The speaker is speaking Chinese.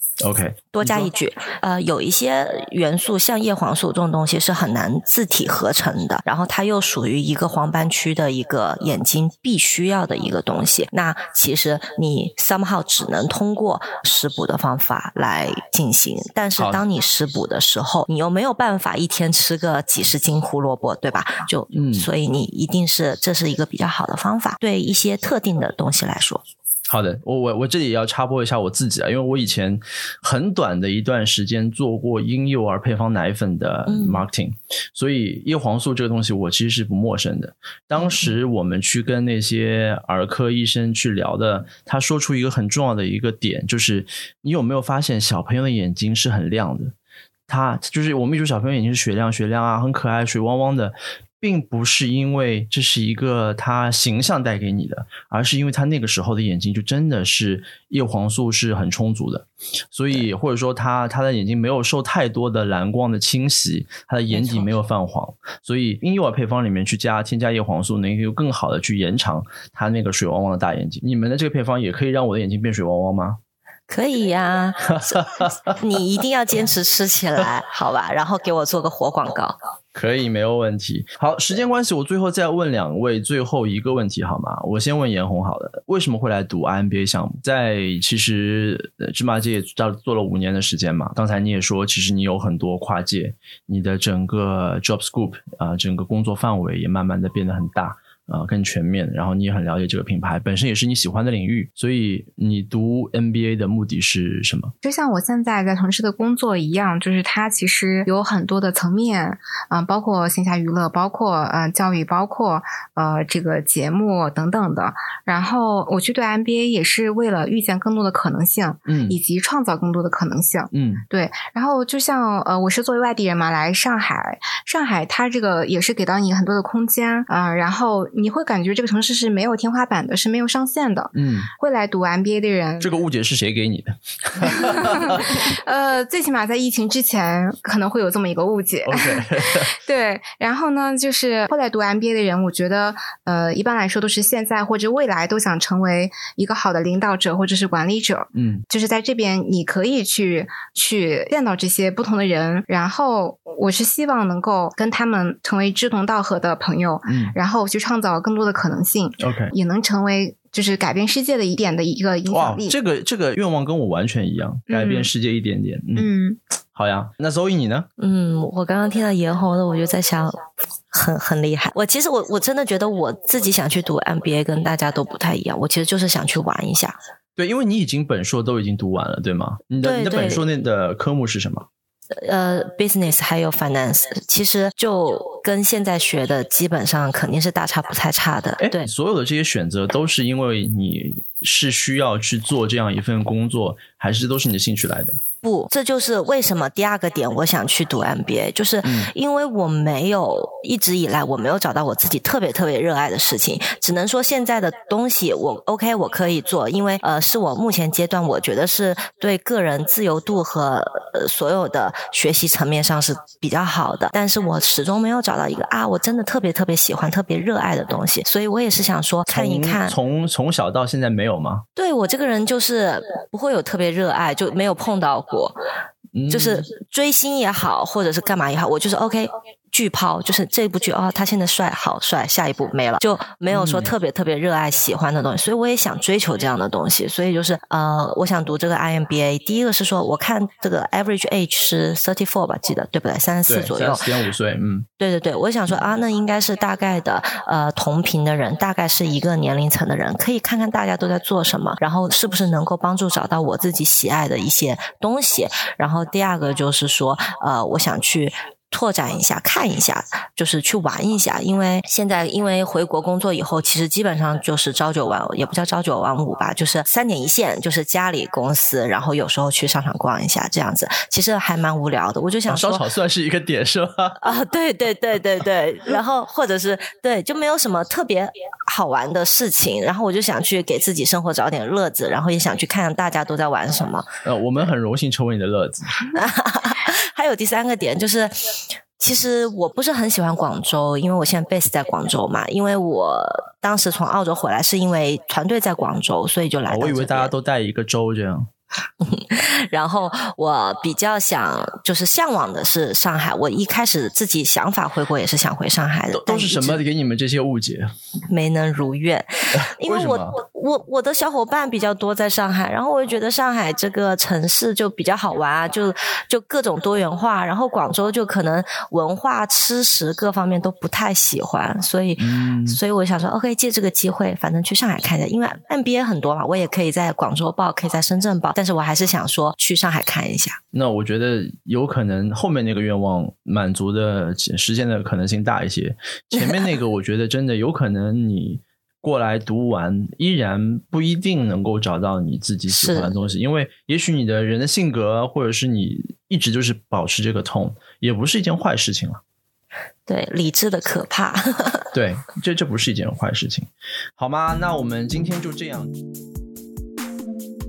OK，多加一句，呃，有一些元素，像叶黄素这种东西是很难自体合成的，然后它又属于一个黄斑区的一个眼睛必须要的一个东西。那其实你 somehow 只能通过食补的方法来进行，但是当你食补的时候，你又没有办法一天吃个几十斤胡萝卜，对吧？就，嗯所以你一定是这是一个比较好的方法，对一些特定的东西来说。好的，我我我这里也要插播一下我自己啊，因为我以前很短的一段时间做过婴幼儿配方奶粉的 marketing，所以叶黄素这个东西我其实是不陌生的。当时我们去跟那些儿科医生去聊的，他说出一个很重要的一个点，就是你有没有发现小朋友的眼睛是很亮的？他就是我们一说小朋友眼睛是雪亮雪亮啊，很可爱，水汪汪的。并不是因为这是一个他形象带给你的，而是因为他那个时候的眼睛就真的是叶黄素是很充足的，所以或者说他他的眼睛没有受太多的蓝光的侵袭，他的眼底没有泛黄，所以婴幼儿配方里面去加添加叶黄素，能够更好的去延长他那个水汪汪的大眼睛。你们的这个配方也可以让我的眼睛变水汪汪吗？可以呀，你一定要坚持吃起来，好吧？然后给我做个活广告。可以，没有问题。好，时间关系，我最后再问两位最后一个问题好吗？我先问严红好了，为什么会来读 IMBA 项目？在其实芝麻街也做做了五年的时间嘛。刚才你也说，其实你有很多跨界，你的整个 job scope 啊，整个工作范围也慢慢的变得很大。啊更全面，然后你也很了解这个品牌，本身也是你喜欢的领域，所以你读 MBA 的目的是什么？就像我现在在从事的工作一样，就是它其实有很多的层面，啊、包括线下娱乐，包括呃教育，包括呃这个节目等等的。然后我去对 MBA 也是为了遇见更多的可能性，嗯以及创造更多的可能性。嗯对，然后就像呃，我是作为外地人嘛，来上海，上海它这个也是给到你很多的空间啊、然后你会感觉这个城市是没有天花板的，是没有上限的。嗯，会来读 MBA 的人，这个误解是谁给你的 呃，最起码在疫情之前可能会有这么一个误解。对，然后呢，就是后来读 MBA 的人，我觉得呃，一般来说都是现在或者未来都想成为一个好的领导者或者是管理者。嗯就是在这边，你可以去去见到这些不同的人，然后我是希望能够跟他们成为志同道合的朋友，嗯然后去创造更多的可能性，，OK。也能成为就是改变世界的一点的一个影响，力。这个这个愿望跟我完全一样，改变世界一点点。嗯，嗯，好呀。那 Zoe 你呢？嗯，我刚刚听到严红的，我就在想，很很厉害。我其实我我真的觉得我自己想去读 MBA，跟大家都不太一样。我其实就是想去玩一下。对，因为你已经本硕都已经读完了，对吗？你的你的本硕那的科目是什么？呃，business 还有 finance，其实就跟现在学的基本上肯定是大差不太差的。哎，对，所有的这些选择都是因为你是需要去做这样一份工作，还是都是你的兴趣来的？不，这就是为什么第二个点我想去读 MBA，就是嗯。因为我没有一直以来我没有找到我自己特别特别热爱的事情，只能说现在的东西我 OK 我可以做，因为呃是我目前阶段我觉得是对个人自由度和呃所有的学习层面上是比较好的，但是我始终没有找到一个啊我真的特别特别喜欢、特别热爱的东西，所以我也是想说看一看，从从从小到现在没有吗？对我这个人就是不会有特别热爱，就没有碰到过。嗯就是追星也好，或者是干嘛也好，我就是 OK 巨抛，就是这部剧哦，他现在帅，好帅，下一步没了，就没有说嗯特别特别热爱喜欢的东西，所以我也想追求这样的东西，所以就是呃，我想读这个 IMBA。第一个是说，我看这个 average age 是 thirty four 吧，记得对不对？三十四左右三，十点五岁，嗯对对对，我想说啊，那应该是大概的呃同频的人，大概是一个年龄层的人，可以看看大家都在做什么，然后是不是能够帮助找到我自己喜爱的一些东西。然后第二个就是说，呃，我想去。拓展一下，看一下，就是去玩一下。因为现在因为回国工作以后，其实基本上就是朝九晚，也不叫朝九晚五吧，就是三点一线，就是家里、公司，然后有时候去商场逛一下，这样子，其实还蛮无聊的。我就想说，啊烧烤算是一个点是吧？啊，对对对对对，然后或者是对，就没有什么特别好玩的事情，然后我就想去给自己生活找点乐子，然后也想去看看大家都在玩什么。呃，我们很荣幸成为你的乐子。还有第三个点就是。其实我不是很喜欢广州，因为我现在 base 在广州嘛。因为我当时从澳洲回来，是因为团队在广州，所以就来我以为大家。都带一个州这样。然后我比较想，就是向往的是上海。我一开始自己想法回国也是想回上海的，都是什么给你们这些误解？没能如愿，因为我我我的小伙伴比较多在上海，然后我就觉得上海这个城市就比较好玩啊，就就各种多元化，然后广州就可能文化、吃食各方面都不太喜欢，所以、嗯所以我想说，OK，借这个机会，反正去上海看一下，因为 NBA 很多嘛，我也可以在广州报，可以在深圳报，但是我还是想说去上海看一下。那我觉得有可能后面那个愿望满足的实现的可能性大一些。前面那个我觉得真的有可能你过来读完，依然不一定能够找到你自己喜欢的东西，因为也许你的人的性格，或者是你一直就是保持这个痛，也不是一件坏事情了。对，理智的可怕。对，这这不是一件坏事情，好吗？那我们今天就这样。